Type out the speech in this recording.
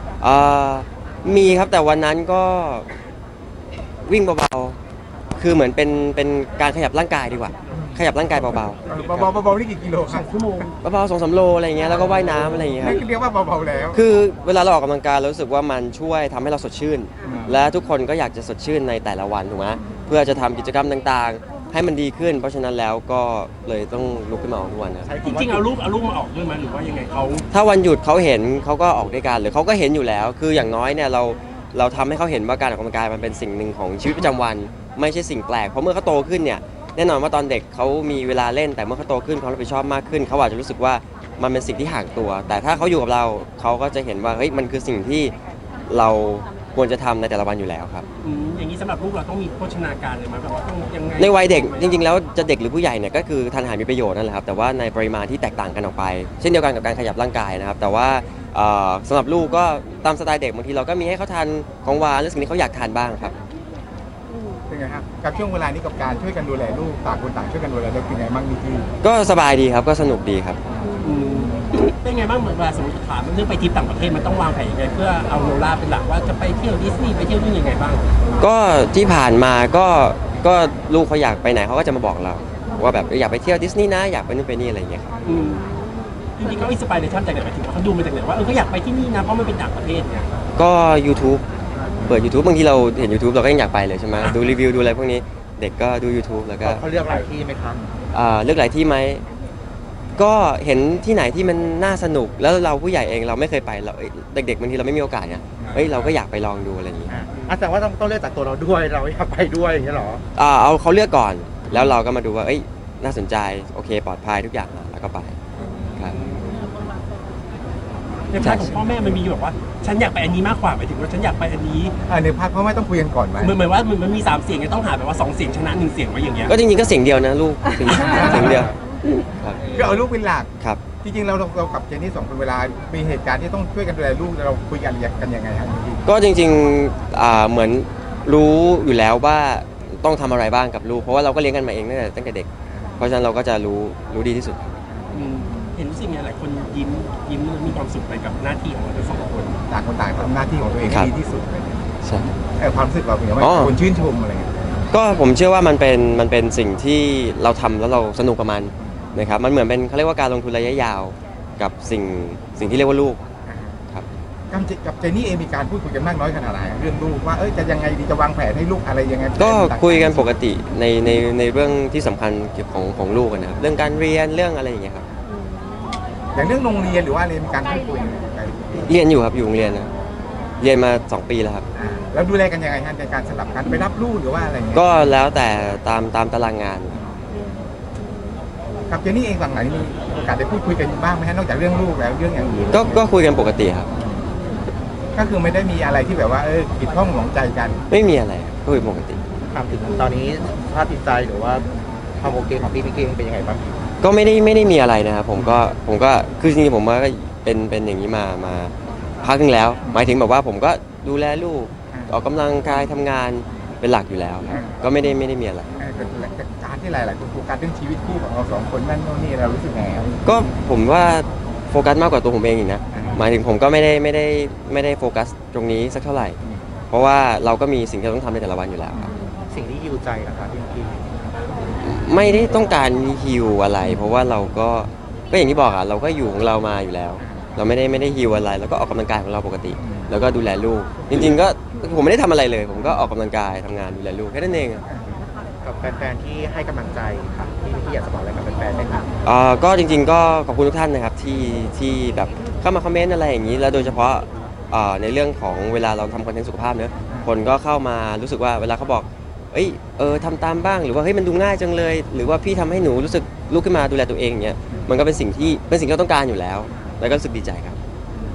อ่ามีครับแต่วันนั้นก็วิ่งเบาๆคือเหมือนเป็นเป็นการขยับร่างกายดีกว่า ขยับร่างกายเบาเออเบาๆเบาๆนี่กี่กิโลครับชั่วโมงๆเบาๆสองสามโลอะไรอย่างเงี้ยแล้วก็ว่ายน้ำอะไรอย่างเงี้ยคนั่รับ นเรียกว่าเบาๆแล้ว คือเวลาเราออกกำลังกายเรารู้สึกว่ามันช่วยทำให้เราสดชื่นอืมและทุกคนก็อยากจะสดชื่นในแต่ละวันถูกไหมเพื่อจะทำกิจกรรมต่างๆ ให้มันดีขึ้น เพราะฉะนั้นแล้วก็เลยต้องลุกขึ้นมาออกทุกวันนะครับจริงๆเอารูปเอารูปมาออกด้วยมั้ยหรือว่ายังไงเขาถ้าวันหยุดเขาเห็นเขาก็ออกด้วยกันหรือเขาก็เห็นอยู่แล้ว คืออย่างน้อยเนี่ยเราเราทำให้เขาเห็นว่าการออกกำลังกายมันเป็นสิ่งหนึ่งของชีวิตประจำวัน ไม่ใช่สิ่งแปลกเพราะเมื่อเขาโตขึ้นเนี่ย แน่นอนว่าตอนเด็กเขามีเวลาเล่นแต่เมื่อเขาโตขึ้นเขารับผิดชอบมากขึ้นเขาอาจจะรู้สึกว่ามันเป็นสิ่งที่ห่างตัว แต่ถ้าเขาอยู่กับเราเขาก็จะเห็นว่าเฮ้ยมันคือสิ่งที่เราควรจะทำในแต่ละวันอยู่แล้วครับอืมอย่างนี้สำหรับลูกเราต้องมีโภชนาการเลยมั้ยแบบว่าต้องยังไงในวัยเด็กจริง ๆ แล้วจะเด็กหรือผู้ใหญ่เนี่ยก็คือทานอาหารมีประโยชน์นั่นแหละครับแต่ว่าในปริมาณที่แตกต่างกันออกไป เช่นเดียวกันกับการขยับร่างกายนะครับ แต่ว่าเอ่อสำหรับลูกก็ตามสไตล์เด็กบางทีเราก็มีให้เขาทานของหวานหรือสิ่งที่เขาอยากทานบ้างครับ เป็นไงครับกับช่วงเวลานี้กับการช่วยกันดูแลลูกต่างคนต่างช่วยกันดูแลลูกเป็นไงบ้างดีที่ก็สบายดีครับก็สนุกดีครับอืมเป็นไงบ้างเหมือนเวลาสมมติถามเรื่องไปทริปต่างประเทศมันต้องวางแผนยังไงเพื่อเอาโนล่าเป็นหลักว่าจะไปเที่ยวดิสนีย์ไปเที่ยวนี่ยังไงบ้างก็ที่ผ่านมาก็ก็ลูกเขาอยากไปไหนเขาก็จะมาบอกเรา ว่าแบบอยากไปเที่ยวดิสนีย์นะอยากไปนู่นไปนี่อะไรอย่างเงี้ยครับอืมจริงๆเขาอินสปายเดชั่นจากไหนหมายถึงว่าเขาดูมาจากไหนว่าเออเขาอยากไปที่นี่นะเพราะมันเป็นต่างประเทศเนี่ยก็ YouTube เปิด YouTube บางทีเราเห็น YouTube เราก็ยังอยากไปเลยใช่ไหมดูรีวิวดูอะไรพวกนี้เด็กก็ดู YouTube แล้วก็เขาเลือกหลายที่ไหมครับอ่าเลือกหลายที่ไหมก็เห็นที่ไหนที่มันน่าสนุกแล้วเราผู้ใหญ่เองเราไม่เคยไปเราเอ้ยเด็กๆบางทีเราไม่มีโอกาสเนี่ยเฮ้ยเราก็อยากไปลองดูอะไรอย่างนี้ อะอาจารย์ว่าต้องต้องเลือกจากตัวเราด้วยเราอยากไปด้วยอย่างเงี้ยเหรอ อ่าเอาเขาเลือกก่อน แล้วเราก็มาดูว่า เอ้ย น่าสนใจ โอเค ปลอดภัยทุกอย่างแล้วก็ไปครับ ในพาร์ทของพ่อแม่มันมีแบบว่า ฉันอยากไปอันนี้มากกว่าหมายถึงว่าฉันอยากไปอันนี้เออในภาคพ่อแม่ต้องคุยกันก่อนไหมเหมือนเหมือนว่ามันมันมีสามเสียงไงต้องหาแบบว่าสองเสียงชนะหนึ่งเสียงไว้อย่างเงี้ยก็จริงๆก็เสียงเดียวนะลูกเสียงเสียงเดียวครับก็เอาลูกเป็นหลักครับ จริงๆเราเราเรากับเจนนี่สองคนเวลา มีเหตุการณ์ที่ต้องช่วยกันดูแลลูกเราคุยกันกันยังไงครับจริงก็จริงๆอ่าเหมือนรู้อยู่แล้วว่าต้องทำอะไรบ้างกับลูก เพราะว่าเราก็เลี้ยงกันมาเองตั้งแต่ตั้งแต่เด็ก เพราะฉะนั้นเราก็จะรู้รู้ดีที่สุดครับอืมเห็นรู้ สึกไงหลายคนยิ้มยิ้มมีความสุขไปกับหน้าที่ของเราทั้งสองคนๆต่างคนต่างทำหน้าที่ของตัวเองครัให้บดีที่สุดอะไรเงี้ยใช่เออความรู้สึกเราเป็นยังไงอ๋อ คนชื่นชมอะไรเงี้ยก็ผมเชื่อว่ามันเป็นมันเป็นสิ่งที่เราทำแล้วเราสนุกกับมันนะครับมันเหมือนเป็นเขาเรียกว่าการลงทุนระยะยาวกับสิ่งสิ่งที่เรียกว่าลูก ครับ กับเจกับเจนนี่เองมีการพูดคุยกันมากน้อยขนาดไหนเรื่องลูกว่าเอ้ยจะยังไงดีจะวางแผนให้ลูกอะไรยังไงก็ต่างๆคุยกันปกติในในในเรื่องที่สำคัญเกี่ยวของของลูกอะนะครับเรื่องการเรียนเรื่องอะไรอย่างเงี้ยครับ อย่างเรื่องโรงเรียนหรือว่าอะไรมีการพูดคุยกัน เรียนอยู่ครับอยู่โรงเรียนนะเรียนมาสองปีแล้วครับ อ่าแล้วดูแลกันยังไงฮะในการสลับกันไปรับลูกหรือว่าอะไรเงี้ยก็แล้วแต่ตามตามตารางงาน กับเจนนี่เองฝั่งไหนมีโอกาสได้พูดคุยกันบ้างไหมฮะนอกจากเรื่องลูกแล้วเรื่องอย่างอื่นก็ก็คุยกันปกติครับ ก็คือไม่ได้มีอะไรที่แบบว่าเออปิดห้องหลงใจกันไม่มีอะไรครับก็คุยปกติ ถามถึงตอนนี้สภาพจิตใจหรือว่าความโอเคของพี่มิกเองเป็นยังไงบ้าง ก็ไม่ได้ไม่ได้มีอะไรนะครับผมก็ผมก็คือจริงๆผมว่าก็เป็นเป็นอย่างนี้มามาพักหนึงแล้ว หมายถึงแบบว่าผมก็ดูแลลูกอ่าออกกำลังกายทำงานเป็นหลักอยู่แล้วครับก็ไม่ได้ไม่ได้มีอะไร เออแต่การที่หลายๆคนโฟกัสเรื่องชีวิตคู่ของเราสองคนนั่นโน่นนี่เรารู้สึกไงครับ ก็ผมว่าโฟกัสมากกว่าตัวผมเองอีกนะ อ่าหมายถึงผมก็ไม่ได้ไม่ได้ไม่ได้โฟกัสตรงนี้สักเท่าไหร่เพราะว่าเราก็มีสิ่งที่เราต้องทำในแต่ละวันอยู่แล้วครับ สิ่งที่ยิวใจนะครับพี่มิกกี้ ไม่ได้ต้องการฮิวอะไร เพราะว่าเราก็ก็อย่างที่บอกอะเราก็อยู่ของเรามาอยู่แล้ว เราไม่ได้ไม่ได้ฮิวอะไร แล้วก็ออกกำลังกายของเราปกติ แล้วก็ดูแลลูก จริง ๆ ก็ผมไม่ได้ทำอะไรเลย ผมก็ออกกำลังกายทำงานดูแลลูกแค่นั้นเองอะ กับแฟนๆที่ให้กำลังใจครับพี่มิกกี้อยากจะบอกอะไรกับแฟนๆไหมครับ เอ่อก็จริงๆก็ขอบคุณทุกท่านนะครับที่ที่แบบเข้ามาคอมเมนต์อะไรอย่างนี้แล้วโดยเฉพาะเอ่อในเรื่องของเวลาเราทำคอนเทนต์สุขภาพเนอะคนก็เข้ามารู้สึกว่าเวลาเขาบอก เอ้ยเออทำตามบ้างหรือว่าเฮ้ยมันดูง่ายจังเลย หรือว่าพี่ทำให้หนูรู้สึกลุกขึ้นมาดูแลตัวเองเนี้ยมันก็เป็นสิ่งที่เป็นสิ่งที่เราต้องการอยู่แล้ว แล้วก็รู้สึกดีใจครับ